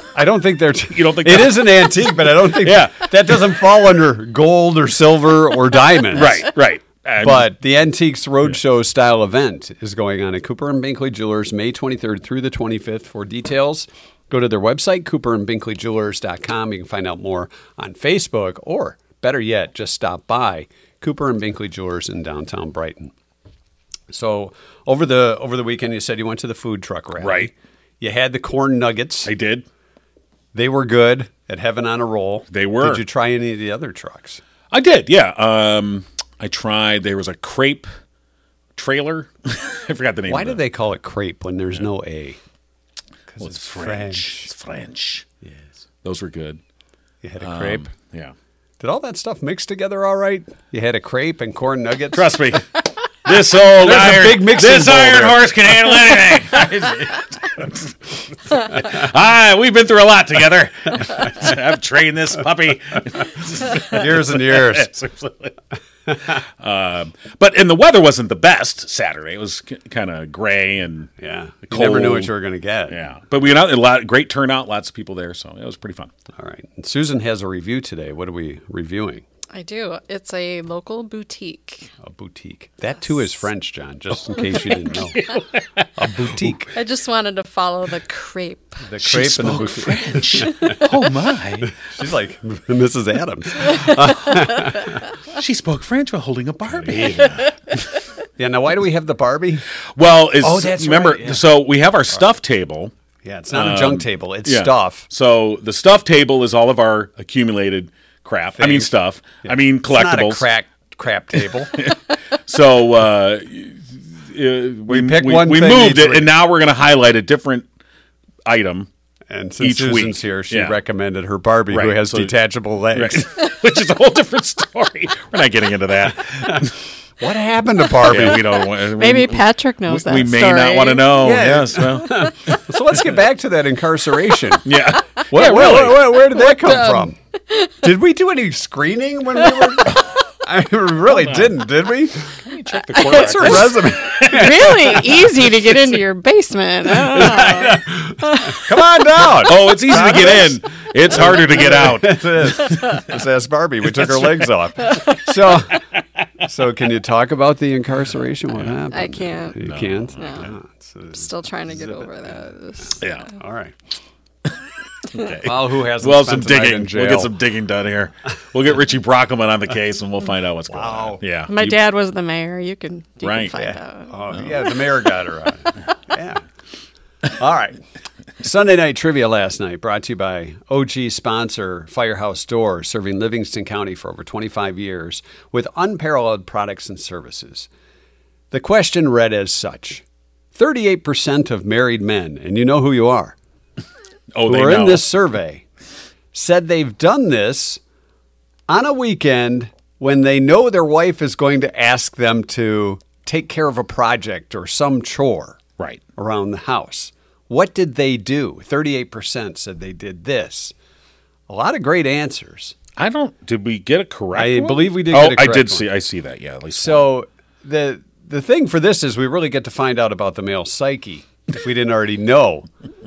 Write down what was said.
I don't think they're. T- You don't think it that- is an antique, but I don't think Yeah. that doesn't fall under gold or silver or diamonds. right. And- But the Antiques Roadshow style event is going on at Cooper and Binkley Jewelers May 23rd through the 25th. For details, go to their website, cooperandbinkleyjewelers.com. You can find out more on Facebook, or better yet, just stop by Cooper and Binkley Jewelers in downtown Brighton. So over the over the weekend, you said you went to the food truck rally. Right. You had the corn nuggets. I did. They were good at Heaven on a Roll. They were. Did you try any of the other trucks? I did, yeah. Um, I tried. There was a crepe trailer. I forgot the name. Why of do the- they call it crepe when there's no A? Because Well, it's French. It's French. Yes. Those were good. You had a Um, crepe. Yeah. Did all that stuff mix together all right? You had a crepe and corn nuggets. Trust me. This old There's a iron, big mixing this bowl iron there. horse can handle anything. Ah, we've been through a lot together. I've trained this puppy. years and years. Yes, absolutely. um, but and the weather wasn't the best Saturday. It was k- kind of gray and Yeah. You cold. never knew what you were going to get. Yeah, but we got a lot great turnout. Lots of people there, so it was pretty fun. All right. And Susan has a review today. What are we reviewing? I do. It's a local boutique. A boutique. That too is French, John, just in case you didn't know. a boutique. I just wanted to follow the crepe. The crepe and the boutique. French. oh my! She's like Mrs. Adams. She spoke French while holding a Barbie. Yeah. Now, why do we have the Barbie? Well, is, Oh, that's remember. right, yeah. So we have our stuff table. Yeah. It's not a junk table. It's Um, Yeah. stuff. So the stuff table is all of our accumulated crap. I mean Things. stuff. I mean It's not a collectibles. crack crap table. So uh, we, we pick we, one We thing moved each it, week. and now we're going to highlight a different item, And since Each Susan's week. here, she Yeah. recommended her Barbie, who Right, has so- detachable legs. which is a whole different story. We're not getting into that. What happened to Barbie? Yeah, we don't. we- Maybe Patrick we, knows that. we may not story. want to know. Yeah. Yes. Well, So let's get back to that incarceration. yeah. Where, yeah, where, really. where, where, where did that come from? Did we do any screening when we were? I really didn't, did we? Check the court What's her records. resume? really easy to get into your basement. I don't know. Come on down. Oh, it's easy to get in. It's harder to get out. Let's ask Barbie. We took her legs off. So, so can you talk about the incarceration? What happened? I can't. You can't. No. So- Still trying to get over that. Yeah. uh, all right. Well, who has Well, some digging. We'll get some digging done here. We'll get Richie Brockman on the case, and we'll find out what's going on. Wow. Yeah. My You- dad was the mayor. You can, you Right. can find Yeah. out. Oh, yeah, the mayor got her on. it. yeah. All right. Sunday night trivia last night brought to you by OG sponsor Firehouse Door, serving Livingston County for over 25 years with unparalleled products and services. The question read as such 38% of married men, and you know who you are, Oh, who they are know. in this survey, said they've done this on a weekend when they know their wife is going to ask them to take care of a project or some chore right. around the house. What did they do? 38% said they did this. A lot of great answers. I don't. Did we get a correct? I one? believe we did Oh, get a I correct did one. see. I see that. Yeah. At least. So the the thing for this is we really get to find out about the male psyche if we didn't already know